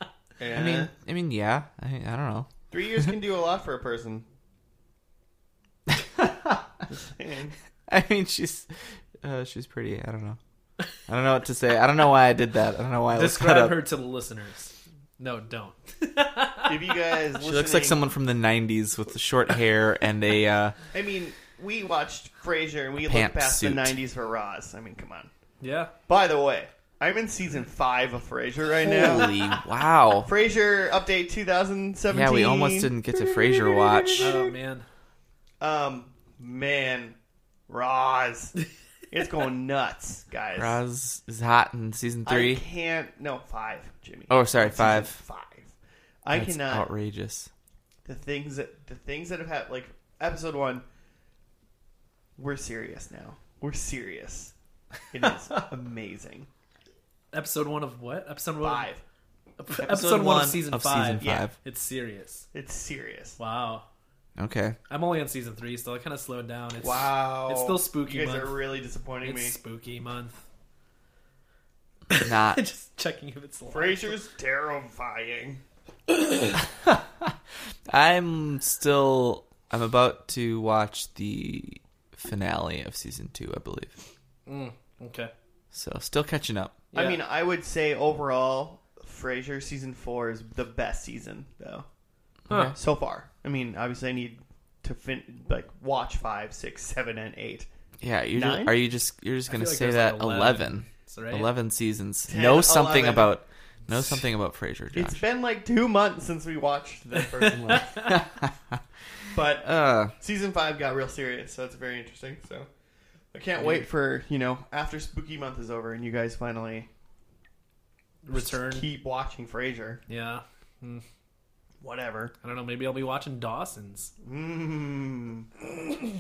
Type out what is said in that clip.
I mean, I mean, yeah. I, I don't know. three years can do a lot for a person. Just saying. I mean, she's uh, she's pretty. I don't know. I don't know what to say. I don't know why I did that. I don't know why I looked that Describe up. her to the listeners. No, don't. If you guys, She looks listening- like someone from the '90s with short hair and a. Uh, I mean, we watched Frasier and we Pant looked past suit. the '90s for Roz. I mean, come on. Yeah. By the way, I'm in season five of Frasier right now. Holy wow! Frasier update 2017. Yeah, we almost didn't get to Frasier watch. Oh man. Um, man, Roz, it's going nuts, guys. Roz is hot in season I three. can't. No, five, Jimmy. Oh, sorry, Season five. Five. I That's cannot. outrageous. the things that the things that have happened like episode one we're serious now we're serious it is amazing Episode one of what? Episode one. five Episode, one, of season five. season yeah. five. It's serious. it's serious Wow. Okay. I'm only on season three, so I kind of slowed down. It's, wow It's still spooky you guys month. are really disappointing It's me spooky month. Not Just checking if it's live. Frasier's terrifying. I'm still I'm about to watch the finale of season 2, I believe. Mm, okay. So still catching up. I Yeah. mean, I would say overall, Frasier season four is the best season though Huh. so far. I mean, obviously, I need to fin- like watch five, six, seven, and eight. Yeah, you Nine? just, are you just you're just I going to feel like say there's that like 11 11. Is that right? 11 seasons. 10, know something 11. about know something about Frasier, It's Josh. been like two months since we watched the first one, but uh season five got real serious, so it's very interesting. So I can't wait for you know after Spooky Month is over and you guys finally just Return. keep watching Frasier. Yeah. Whatever. I don't know. Maybe I'll be watching Dawson's. Mm.